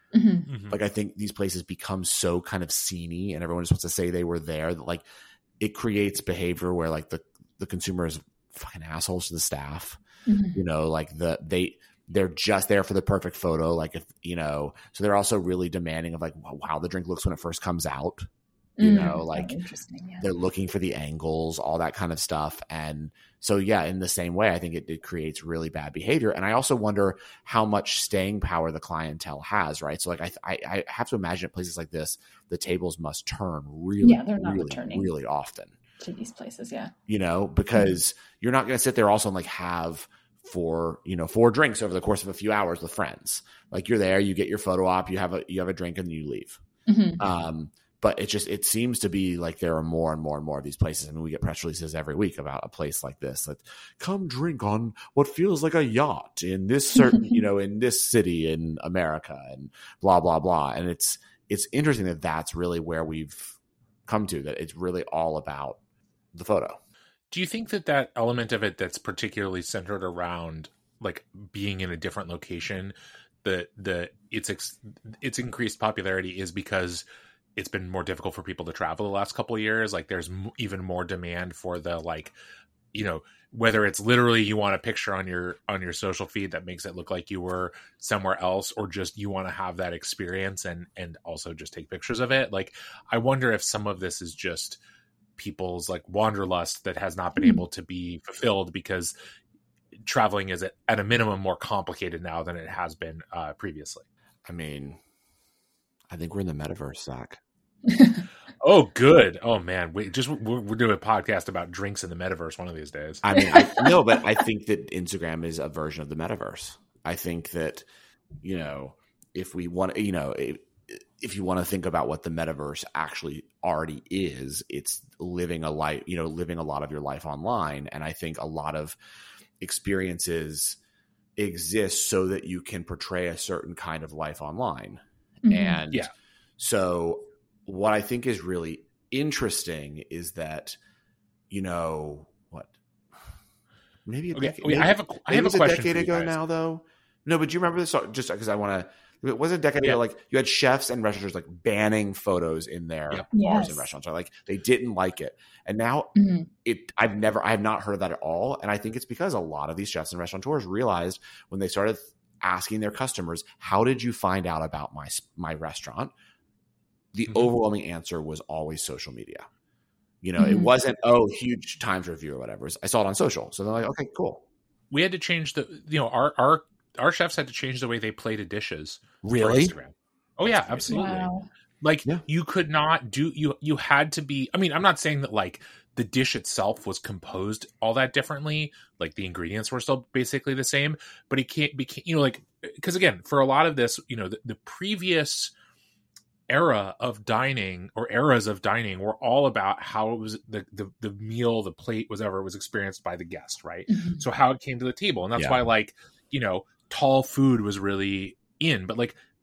Mhm. Mhm. Like, I think these places become so kind of sceney and everyone just wants to say they were there that, like, it creates behavior where, like, the, the consumer is fucking assholes to the staff Mhm. you know like the they they're just there for the perfect photo like if you know so they're also really demanding of like wow how the drink looks when it first comes out you Mm. know like interesting. Yeah. they're looking for the angles all that kind of stuff and so yeah in the same way i think it, it creates really bad behavior and i also wonder how much staying power the clientele has right so like i i, I have to imagine at places like this the tables must turn really Yeah, they're not really returning. really often to these places. Yeah. you know, because you're not going to sit there also and like have four, you know, four drinks over the course of a few hours with friends. Like you're there, you get your photo op, you have a you have a drink, and then you leave. Mhm. Um, but it just it seems to be like there are more and more and more of these places. I mean, we get press releases every week about a place like this that come drink on what feels like a yacht in this certain, you know, in this city in America and blah blah blah. And it's it's interesting that that's really where we've come to that it's really all about the photo. Do you think that that element of it that's particularly centered around like being in a different location, the the its ex, its increased popularity is because it's been more difficult for people to travel the last couple of years. Like there's m- even more demand for the like, you know, whether it's literally you want a picture on your on your social feed that makes it look like you were somewhere else or just you want to have that experience and and also just take pictures of it like i wonder if some of this is just people's like wanderlust that has not been able to be fulfilled because traveling is at, at a minimum more complicated now than it has been uh, previously. I mean, I think we're in the metaverse, Zach. oh good. Oh man. We just we're, we're doing a podcast about drinks in the metaverse one of these days. I mean, I, no, but I think that Instagram is a version of the metaverse. I think that, you know, if we want, you know, if, if you want to think about what the metaverse actually already is, it's living a life, you know, living a lot of your life online. And I think a lot of experiences exist so that you can portray a certain kind of life online. Mhm. And Yeah. so what I think is really interesting is that, you know, what maybe a okay decade, wait, i have a i have a it's question decade for you ago guys. now though. No, but do you remember this? Just because I want to. It wasn't a decade Yeah. ago. Like you had chefs and restaurants like banning photos in their Yep. bars Yes. and restaurants. Or like they didn't like it, and now Mhm. it. I've never. I have not heard of that at all, and I think it's because a lot of these chefs and restaurateurs realized when they started asking their customers, "How did you find out about my my restaurant?" The Mhm. overwhelming answer was always social media. You know, it Mhm. wasn't oh huge Times review or whatever. I saw it on social, so they're like, okay, cool. we had to change the you know our our our chefs had to change the way they plated dishes for Really? Instagram. Oh yeah, absolutely. Wow. Like Yeah. you could not do you you had to be I mean, I'm not saying that like the dish itself was composed all that differently, like the ingredients were still basically the same, but it can't be you know like cuz again, for a lot of this, you know, the, the previous era of dining or eras of dining were all about how it was the the, the meal, the plate, whatever was experienced by the guest, right? Mhm. so how it came to the table and that's Yeah. why like you know tall food was really in but like